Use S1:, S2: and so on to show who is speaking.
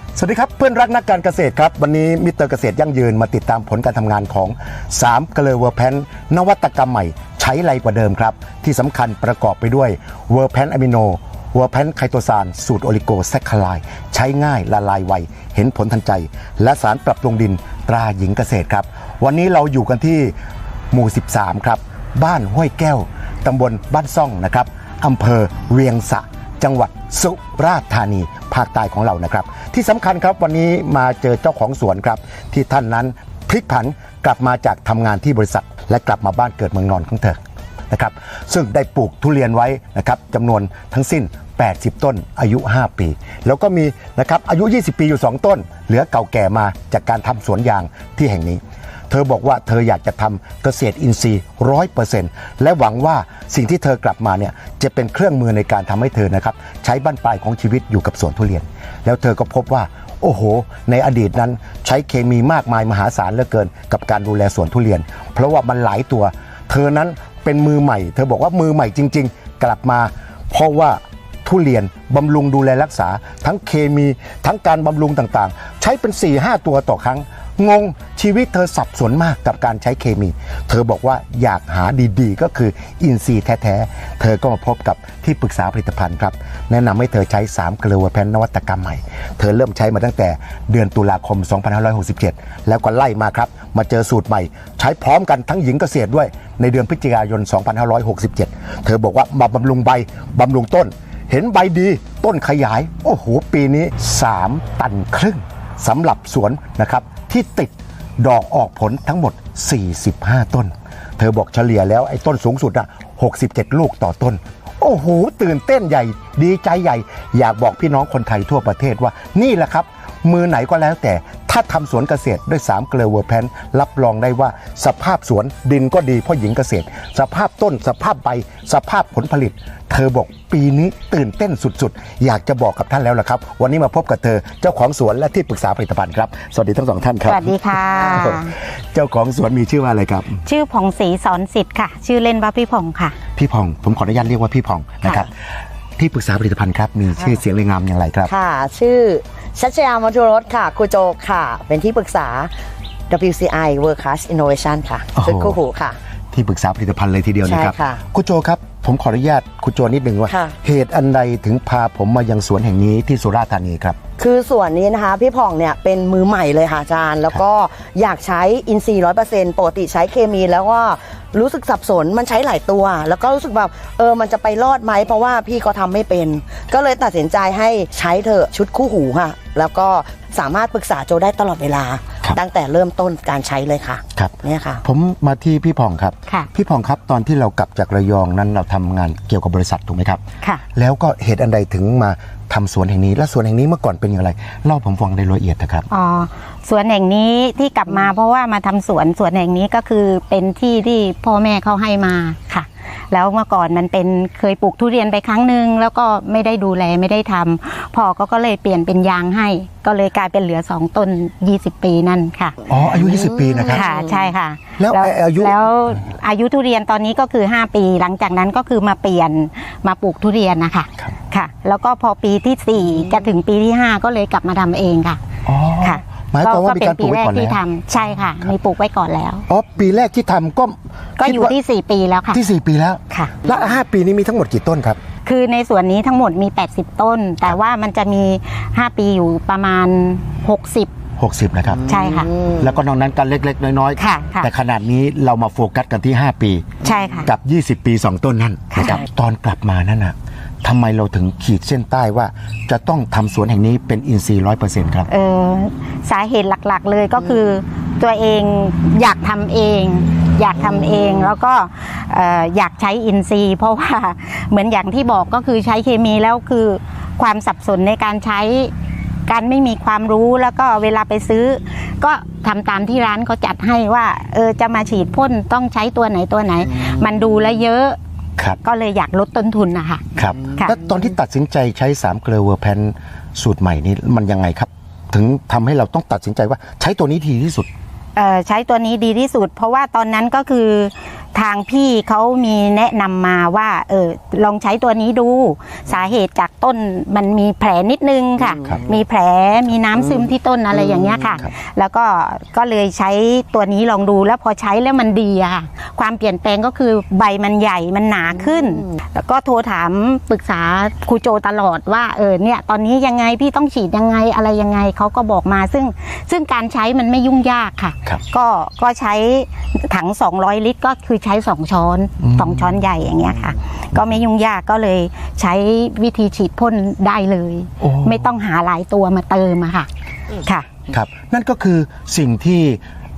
S1: สวัสดีครับเพื่อนรักนักการเกษตรครับ วันนี้มิสเตอร์เกษตรยั่งยืนมาติดตามผลการทำงานของ3เกลอเวอร์แพนนวัตกรรมใหม่ใช้ไรกว่าเดิมครับ ที่สำคัญประกอบไปด้วยเวอร์แพนอะมิโน เวอร์แพนไคโตซานสูตรโอลิโกแซคคลาย ใช้ง่ายละลายไว เห็นผลทันใจ และสารปรับปรุงดินตราหญิงเกษตรครับ วันนี้เราอยู่กันที่หมู่ 13 ครับ บ้านห้วยแก้วตำบลบ้านซ่องนะครับอำเภอเวียงสะ จังหวัดสุราษฎร์ธานีภาคใต้ของเรานะครับ ที่สำคัญครับวันนี้มาเจอเจ้าของสวนครับที่ท่านนั้นพลิกผันกลับมาจากทำงานที่บริษัท และกลับมาบ้านเกิดเมืองนอนของเธอนะครับซึ่งได้ปลูกทุเรียนไว้นะครับจำนวนทั้งสิ้น 80 ต้นอายุ 5 ปี แล้วก็มีนะครับอายุ 20 ปีอยู่ 2 ต้น เหลือเก่าแก่มาจากการทำสวนยางที่แห่งนี้ ธอบอกว่าเธออยากจะทำเกษตรอินทรีย์ร้อยเปอร์เซ็นต์และหวังว่าสิ่งที่เธอกลับมาเนี่ยจะเป็นเครื่องมือในการทำให้เธอนะครับใช้บั้นปลายของชีวิตอยู่กับสวนทุเรียน แล้วเธอก็พบว่าโอ้โห ในอดีตนั้นใช้เคมีมากมายมหาศาลเหลือเกิน กับการดูแลสวนทุเรียน เพราะว่ามันหลายตัว เธอนั้นเป็นมือใหม่ เธอบอกว่ามือใหม่จริง ๆ กลับมา เพราะว่า ทุเรียนบำรุงดูแลรักษา ทั้งเคมีทั้งการบำรุงต่างๆ ใช้เป็น 4 5 ตัวต่อครั้ง งงชีวิตเธอสับสนมากกับการใช้เคมี เธอบอกว่าอยากหาดีๆ ก็คืออินทรีย์แท้ๆ เธอก็มาพบกับที่ปรึกษาผลิตภัณฑ์ครับ แนะนำให้เธอใช้ 3 เกลือแพนนวัตกรรมใหม่ เธอเริ่มใช้มาตั้งแต่เดือนตุลาคม 2567 แล้วก็ไล่มาครับ มาเจอสูตรใหม่ ใช้พร้อมกันทั้งหญิงเกษตรด้วยในเดือนพฤศจิกายน 2567 เธอบอกว่ามาบำรุงใบบำรุงต้น เห็นใบดีต้นขยาย โอ้โห ปีนี้ 3 ตันครึ่งสำหรับสวนนะครับ ที่ติดดอกออกผลทั้งหมด 45 ต้น เธอบอกเฉลี่ยแล้วไอ้ต้นสูงสุดอะ67 ลูกต่อต้น โอ้โห ตื่นเต้นใหญ่ดีใจใหญ่ อยากบอกพี่น้องคนไทยทั่วประเทศว่านี่แหละครับ มือไหนก็แล้วแต่ ถ้าทำสวนเกษตรด้วย3เกลือเวอร์แพนรับรองได้ว่าสภาพสวนดินก็ดีเพราะหญิงเกษตร สภาพต้นสภาพใบ สภาพผลผลิต เธอบอกปีนี้ตื่นเต้นสุดๆ อยากจะบอกกับท่านแล้วล่ะครับ วันนี้มาพบกับเธอเจ้าของสวนและที่ปรึกษาผลิตภัณฑ์ครับ สวัสดีทั้งสองท่านค
S2: ส
S1: รับ
S2: วัสดีค่ะ
S1: เจ้าของสวนมีชื่อว่าอะไรครับ
S2: ชื่อผ่องศรีสอนสิทธิ์ค่ะ ชื่อเล่นว่าพี่ผ่องค่ะ
S1: พี่พองผมขออนุญาตเรียกว่าพี่พองนะครับ ที่ปรึกษาผลิตภัณฑ์ครับ มีชื่อเสียงเรียงงามอย่างไรครับ
S3: ค่ะ ชื่อชัชยามัทุรสค่ะครูโจค่ะ เป็นที่ปรึกษา WCI World Class Innovation ค่ะ
S1: โอ้โห
S3: ชุดคู่หูค่ะ
S1: ที่ปรึกษาผลิตภัณฑ์เลยทีเดียวนะครับ
S3: ใช่ค่ะ
S1: คุณโจครับ ผมขออนุญาตคุณโจนิดนึงว่า
S3: ค่ะ
S1: เหตุอันใดถึงพาผมมายังสวนแห่งนี้ที่สุราษฎร์ธานีครับ
S3: คือส่วนนี้นะคะ พี่ผ่องเนี่ยเป็นมือใหม่เลยค่ะอาจารย์ แล้วก็อยากใช้อินทรีย์ร้อยเปอร์เซ็นต์ปกติใช้เคมีแล้วก็รู้สึกสับสนมันใช้หลายตัว แล้วก็รู้สึกแบบเออมันจะไปรอดไหมเพราะว่าพี่เขาทำไม่เป็น ก็เลยตัดสินใจให้ใช้เถอะชุดคู่หูค่ะ แล้วก็สามารถปรึกษาโจได้ตลอดเวลา
S1: ครับ
S3: ตั้งแต่เริ่มต้นการใช้เลยค่ะ
S1: ครับ
S3: เนี่ยค่ะ
S1: ผมมาที่พี่พองครับ
S2: ค่ะ
S1: พี่พองครับตอนที่เรากลับจากระยองนั้นเราทำงานเกี่ยวกับบริษัทถูกไหมครับ
S2: ค่ะ
S1: แล้วก็เหตุอันใดถึงมาทำสวนแห่งนี้ และสวนแห่งนี้เมื่อก่อนเป็นอย่างไรเล่าผมฟังในรายละเอียดนะครับ
S2: อ๋อสวนแห่งนี้ที่กลับมาเพราะว่ามาทำสวนสวนแห่งนี้ก็คือเป็นที่ที่พ่อแม่เขาให้มาค่ะ แล้วเมื่อก่อนมันเป็นเคยปลูกทุเรียนไปครั้งหนึ่งแล้วก็ไม่ได้ดูแลไม่ได้ทำพ่อก็ก็เลยเปลี่ยนเป็นยางให้ ก็เลยกลายเป็นเหลือสองต้น 20 ปีนั่นค่ะ
S1: อ๋ออายุ 20 ปีนะครับ
S2: ค่ะใช่ค่ะ
S1: แล้วอายุ
S2: แล้วอายุทุเรียนตอนนี้ก็คือ 5 ปี หลังจากนั้นก็คือมาเปลี่ยนมาปลูกทุเรียนนะคะ
S1: ครับ
S2: ค่ะ แล้วก็พอปีที่ 4 จะถึงปีที่ 5 ก็เลยกลับมาทำเองค่ะ
S1: อ๋อ
S2: ค่ะ
S1: หมายความว่ามีการปลูกไว้ก่อน
S2: ที่
S1: แล้ว
S2: ทำใช่ค่ะ มีปลูกไว้ก่อนแล้ว
S1: อ๋อปีแรกที่ทำก็
S2: ก็
S1: คิด
S2: อยู่
S1: ว่า
S2: ที่ 4 ปีแล้วค่ะ
S1: ที่ 4 ปีแล้ว
S2: ค่ะ
S1: แล้วห้าปีนี้มีทั้งหมดกี่ต้นครับ
S2: คือในส่วนนี้ทั้งหมดมี 80 ต้น แต่ว่ามันจะมี 5 ปีอยู่ประมาณ 60
S1: 60 นะครับ
S2: ใช่ค่ะ
S1: แล้วก็นอกนั้นกันเล็ก ๆ น้อย
S2: ค่ะค่ะ
S1: แต่ขนาดนี้เรามาโฟกัสกันที่ 5 ปี
S2: ใช่ค่ะ
S1: กับ 20 ปี 2 ต้นนั่นนะครับ
S2: ใช่
S1: ตอนกลับมานั่นน่ะ ทำไมเราถึงขีดเส้นใต้ว่า จะต้องทำสวนแห่งนี้เป็นอินทรีย์ร้อยเปอร์เซ็นต์ครับ
S2: เออสาเหตุหลักๆเลยก็คือตัวเองอยากทำเอง อยากทำเองแล้วก็เอ่ออยากใช้อินทรีย์ เพราะว่า เหมือนอย่างที่บอกก็คือใช้เคมีแล้วคือความสับสนในการใช้การไม่มีความรู้แล้วก็เวลาไปซื้อ ก็ทำตามที่ร้านเขาจัดให้ว่าเออจะมาฉีดพ่นต้องใช้ตัวไหนตัวไหน มันดูแลวเยอะ
S1: ครับ
S2: ก็เลยอยากลดต้นทุนนะคะ
S1: ครับ
S2: ค่ะ
S1: แล้วตอนที่ตัดสินใจใช้3เกลือเวอร์แพนสูตรใหม่นี้มันยังไงครับ ถึงทำให้เราต้องตัดสินใจว่าใช้ตัวนี้ดีที่สุด
S2: เอ่อใช้ตัวนี้ดีที่สุด เพราะว่าตอนนั้นก็คือ ทางพี่เขามีแนะนำมาว่า เออลองใช้ตัวนี้ดูสาเหตุจากต้นมันมีแผลนิดนึงค่ะ
S1: ครับ
S2: มีแผลมีน้ำซึมที่ต้นอะไรอย่างเงี้ยค่ะ
S1: ครับ
S2: แล้วก็ก็เลยใช้ตัวนี้ลองดูแล้วพอใช้แล้วมันดีอะค่ะ ความเปลี่ยนแปลงก็คือใบมันใหญ่มันหนาขึ้น แล้วก็โทรถามปรึกษาครูโจตลอดว่าเออเนี่ยตอนนี้ยังไงพี่ต้องฉีดยังไงอะไรยังไงเขาก็บอกมาซึ่งซึ่งการใช้มันไม่ยุ่งยากค่ะ
S1: ครับ
S2: ก็ก็ใช้ถัง 200 ลิตรก็คือใช้2ช้อน
S1: อืม
S2: 2ช้อนใหญ่อย่างเงี้ยค่ะ ก็ไม่ยุ่งยากก็เลยใช้วิธีฉีดพ่นได้เลย
S1: โอ้
S2: ไม่ต้องหาหลายตัวมาเติมอะค่ะค่ะ
S1: ครับ นั่นก็คือสิ่งที่